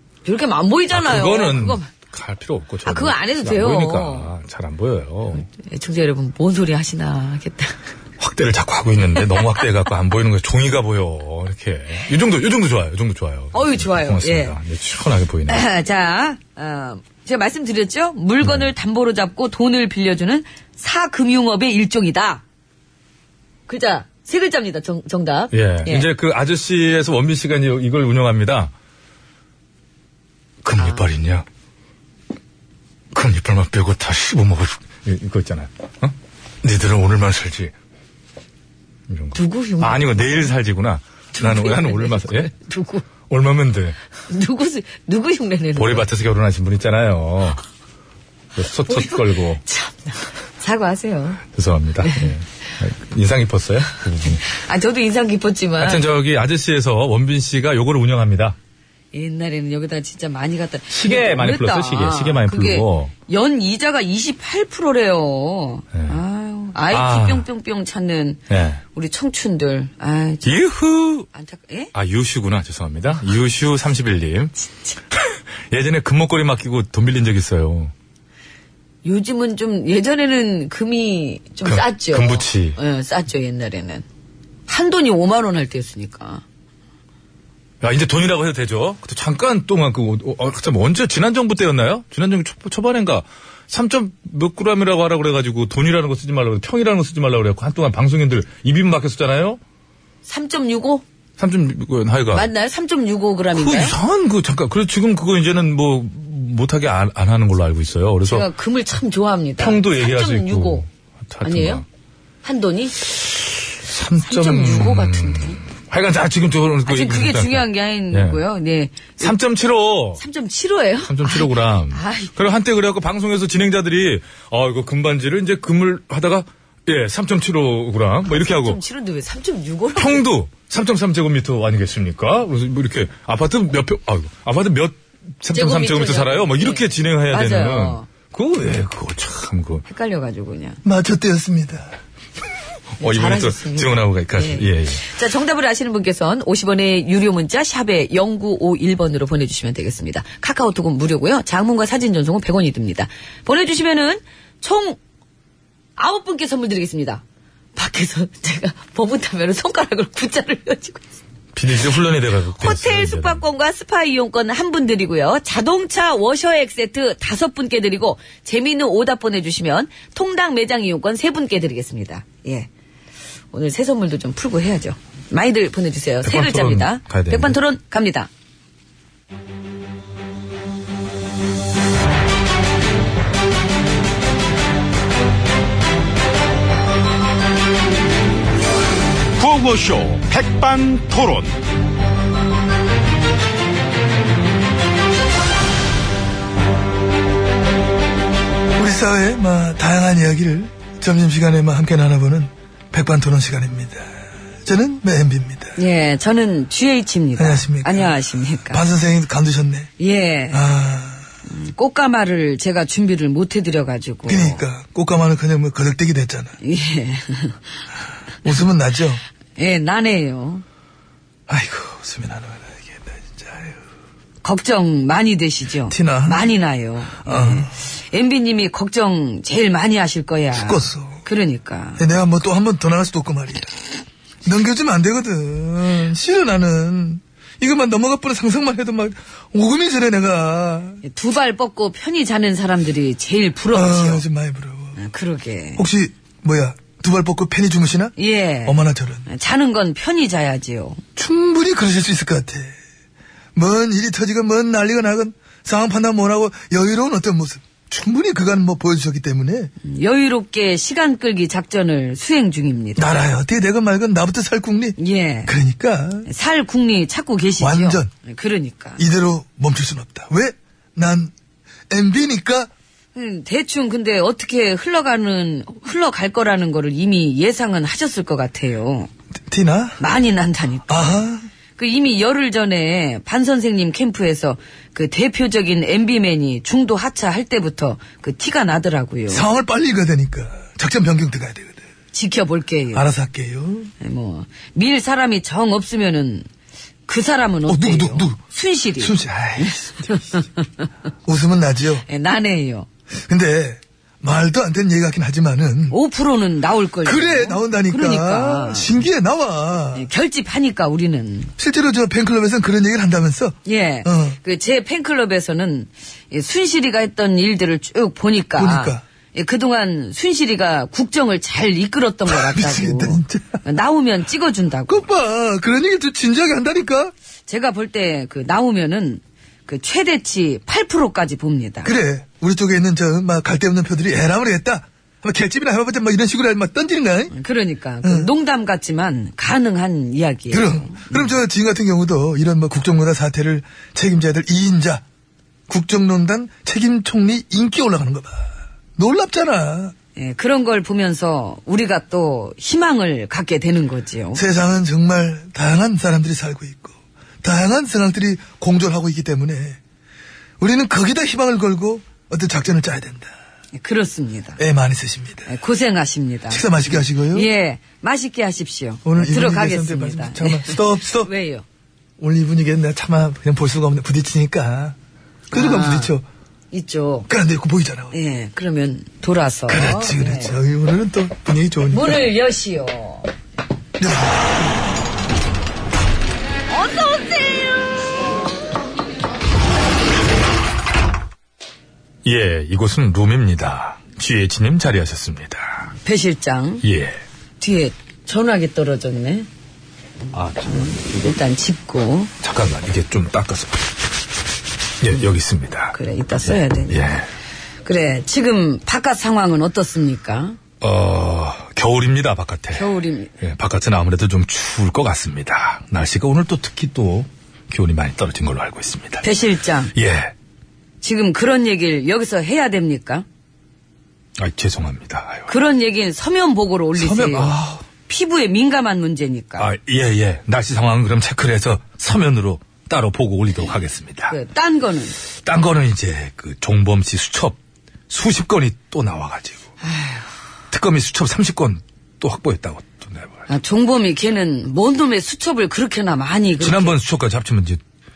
이렇게 하면 안 보이잖아요. 그거는 그거- 갈 필요 없고. 아, 그거 안 해도 잘 돼요. 안 보이니까 잘 안 보여요. 네, 애청자 여러분 뭔 소리 하시나 하겠다. 확대를 자꾸 하고 있는데 너무 확대해갖고 안 보이는 거예요. 종이가 보여. 이렇게. 이 정도, 이 정도 좋아요. 이 정도 좋아요. 어유, 좋아요. 예. 고맙습니다. 네, 시원하게 보이네. 자, 어, 제가 말씀드렸죠? 네. 물건을 담보로 잡고 돈을 빌려주는 사금융업의 일종이다. 글자, 세 글자입니다. 정, 정답. 예. 이제 그 아저씨에서 원빈 씨가 이제 이걸 운영합니다. 아. 금리빨 있냐? 금리빨만 빼고 다 씹어 먹을 수- 이- 이거 있잖아요. 어? 니들은 오늘만 살지. 이런 거. 누구 흉? 아, 아니고 내일 살지구나. 나는 나는 오늘만 살. 예? 누구 얼마면 돼? 누구 누구 흉내내는 거야? 보리밭에서 결혼하신 분 있잖아요. 그 소첫 걸고 참 사과하세요. 죄송합니다. 예. 인상 깊었어요. 그 부분이. 아 저도 인상 깊었지만 하여튼 저기 아저씨에서 원빈 씨가 요거를 운영합니다. 옛날에는 여기다 진짜 많이 갖다 시계 많이 그랬다. 불렀어요, 시계. 시계 많이 그게 불르고. 네. 연 이자가 28%래요. 아유 아. IT 뿅뿅뿅 찾는 예. 우리 청춘들. 아 참. 유후 안타까. 예? 아, 유슈구나. 죄송합니다. 유슈 31님. 예전에 금목걸이 맡기고 돈 빌린 적 있어요. 요즘은 좀 예전에는 금이 좀 금, 쌌죠. 금붙이. 예, 쌌죠 옛날에는 한 돈이 5만 원 할 때였으니까. 야, 이제 돈이라고 해도 되죠? 그때 잠깐 동안 그, 어, 어, 참, 언제, 지난 정부 때였나요? 지난 정부 초, 초반인가? 3점 몇 그램이라고 하라고 그래가지고 돈이라는 거 쓰지 말라고 그래. 평이라는 거 쓰지 말라고 그래갖고 한동안 방송인들 입입 막혔었잖아요? 3.65 어. 3점, 그 하여가. 맞나요? 네. 3.65g인가요? 그 이상한 그, 잠깐. 그래, 지금 그거 이제는 뭐, 못하게 안, 안 하는 걸로 알고 있어요. 그래서 제가 금을 참 좋아합니다. 평도 얘기할 수 있고. 3.65 아니에요? 한돈이 3.65 3.65 같은데. 음. 하여간 자 지금 저 아, 지금 그게 그러니까. 중요한 게 아니고요. 예. 네. 3.75. 3.75예요? 3.75g. 아, 아. 그리고 한때 그래갖고 방송에서 진행자들이 아 이거 금반지를 이제 금을 하다가 예 3.75g 뭐 이렇게 하고 3.75인데 왜 3.65라고? 평도 3.3제곱미터 아니겠습니까? 그래서 뭐 이렇게 아파트 몇 평, 아이고, 아파트 몇 3.3제곱미터 제곱미터냐고. 살아요? 뭐 이렇게 네. 진행해야 맞아요. 되는. 그거 왜 그거 참 그거. 헷갈려가지고 그냥. 어 이번에 또 잘하셨습니다. 지원하고 가니까 네. 예 예. 자, 정답을 아시는 분께서는 50원의 유료 문자 샵에 0951번으로 보내주시면 되겠습니다. 카카오톡은 무료고요. 장문과 사진 전송은 100원이 듭니다. 보내주시면은 총 9분께 선물 드리겠습니다. 밖에서 제가 버뭇하면 손가락으로 구자를 가지고 비닐이 훈련이 돼가지고. 됐어요, 호텔 이제는. 숙박권과 스파 이용권 한 분 드리고요. 자동차 워셔액 세트 다섯 분께 드리고 재미있는 오답 보내주시면 통당 매장 이용권 세 분께 드리겠습니다. 예. 오늘 새 선물도 좀 풀고 해야죠. 많이들 보내주세요. 세 백반 글자입니다. 토론 가야 되는데. 백반 토론 갑니다. 구호쇼 백반 토론. 우리 사회의 마, 다양한 이야기를 점심시간에 마, 함께 나눠보는 백반토론 시간입니다. 저는 매엠비입니다. 예, 저는 GH입니다. 안녕하십니까. 안녕하십니까. 반 선생님 간두셨네. 예, 아, 꽃가마를 제가 준비를 못 해드려가지고. 그러니까 꽃가마는 그냥 뭐 거덕대기 됐잖아. 예, 웃으면 나죠. 예, 난해요. 아이고 웃음이 나는 거다 이게 나 진짜. 아유. 걱정 많이 되시죠? 티나? 많이 나요. 엠비님이 걱정 제일 많이 하실 거야. 죽겠어. 그러니까. 내가 뭐 또 한 번 더 나갈 수도 없고 말이야. 넘겨주면 안 되거든. 싫어 나는. 이것만 넘어가 버려 상상만 해도 막 오금이 저래 내가. 두 발 뻗고 편히 자는 사람들이 제일 아, 부럽죠. 좀 많이 부러워. 아, 그러게. 혹시 뭐야 두 발 뻗고 팬이 주무시나? 예. 어머나 저런. 자는 건 편히 자야지요. 충분히 그러실 수 있을 것 같아. 뭔 일이 터지건 뭔 난리가 나건 상황 판단 못하고 여유로운 어떤 모습. 충분히 그간 뭐 보여주셨기 예. 때문에 여유롭게 시간 끌기 작전을 수행 중입니다. 나라야 어떻게 되건 말건 나부터 살 궁리. 예. 그러니까 살 국리 찾고 계시죠? 완전. 그러니까. 이대로 멈출 순 없다. 왜? 난 MB니까 음, 대충 근데 어떻게 흘러가는, 흘러갈 거라는 거를 이미 예상은 하셨을 것 같아요. 티나? 많이 난다니까. 아하. 그 이미 열흘 전에 반 선생님 캠프에서 그 대표적인 MB맨이 중도 하차 할 때부터 그 티가 나더라고요. 상황을 빨리 읽어야 되니까 작전 변경 들어가야 되거든. 지켜볼게요. 알아서 할게요. 뭐, 밀 사람이 정 없으면은 그 사람은 어, 어때요? 누구, 누구, 누구? 순실이. 숨쉬. 아이, 웃음은 나지요. 예, 나네요. 근데 말도 안 되는 얘기 같긴 하지만은 5%는 나올걸요. 그래 나온다니까. 그러니까. 신기해 나와. 예, 결집하니까 우리는. 실제로 저 팬클럽에서는 그런 얘기를 한다면서. 예. 어. 그 제 팬클럽에서는 예, 순실이가 했던 일들을 쭉 보니까. 보니까. 예, 그동안 순실이가 국정을 잘 이끌었던 것 같다고. 아, 미치겠다, 진짜. 나오면 찍어준다고. 그것 봐 그런 얘기 좀 진지하게 한다니까. 제가 볼 때 그 나오면은 그 최대치 8%까지 봅니다. 그래 우리 쪽에 있는 저 막 갈데 없는 표들이 애람을 했다. 뭐 개집이나 해보자 막 이런 식으로 막 던지는 거야. 그러니까 그 농담 같지만 가능한 이야기예요. 그럼 그럼 저 지인 같은 경우도 이런 뭐 국정농단 사태를 책임져야 될 2인자 국정농단 책임 총리 인기 올라가는 거 봐. 놀랍잖아. 예, 그런 걸 보면서 우리가 또 희망을 갖게 되는 거지요. 세상은 정말 다양한 사람들이 살고 있고 다양한 생각들이 공존하고 있기 때문에 우리는 거기다 희망을 걸고 어떤 작전을 짜야 된다. 예, 그렇습니다. 애 많이 쓰십니다. 예, 고생하십니다. 식사 맛있게 하시고요. 예, 맛있게 하십시오. 오늘 예, 이 분위기에서는 들어가겠습니다. 네. 말씀- 잠깐만 스톱 스톱. 왜요? 오늘 이 분위기는 내가 차마 그냥 볼 수가 없네 부딪히니까. 그러니까 아. 부딪혀. 이쪽. 그런데 이거 보이잖아. 예, 그러면 돌아서. 그렇지 그렇지. 예. 어, 오늘은 또 분위기 좋으니까. 문을 여시오. 야, 예, 이곳은 룸입니다. GH님 자리하셨습니다. 배 실장. 예. 뒤에 전화기 떨어졌네. 아, 잠깐만. 일단 짚고. 잠깐만. 이게 좀 닦아서. 예, 여기 있습니다. 그래, 이따 써야 되니. 예. 그래, 지금 바깥 상황은 어떻습니까? 어, 겨울입니다, 바깥에. 겨울이 예, 바깥은 아무래도 좀 추울 것 같습니다. 날씨가 오늘 또 특히 또 기온이 많이 떨어진 걸로 알고 있습니다. 배 실장 예. 지금 그런 얘기를 여기서 해야 됩니까? 아, 죄송합니다. 아유. 그런 얘기는 서면 보고로 올리세요. 서면, 아. 피부에 민감한 문제니까. 아, 예, 예. 날씨 상황은 그럼 체크를 해서 서면으로 따로 보고 올리도록 하겠습니다. 그, 딴 거는 딴 거는 이제 그 종범 씨 수첩 수십 건이 또 나와가지고. 특검이 수첩 30건 또 확보했다고 또 내버려. 아, 종범이 걔는 뭔 놈의 수첩을 그렇게나 많이 그렇게- 지난번 수첩까지 합치면 이제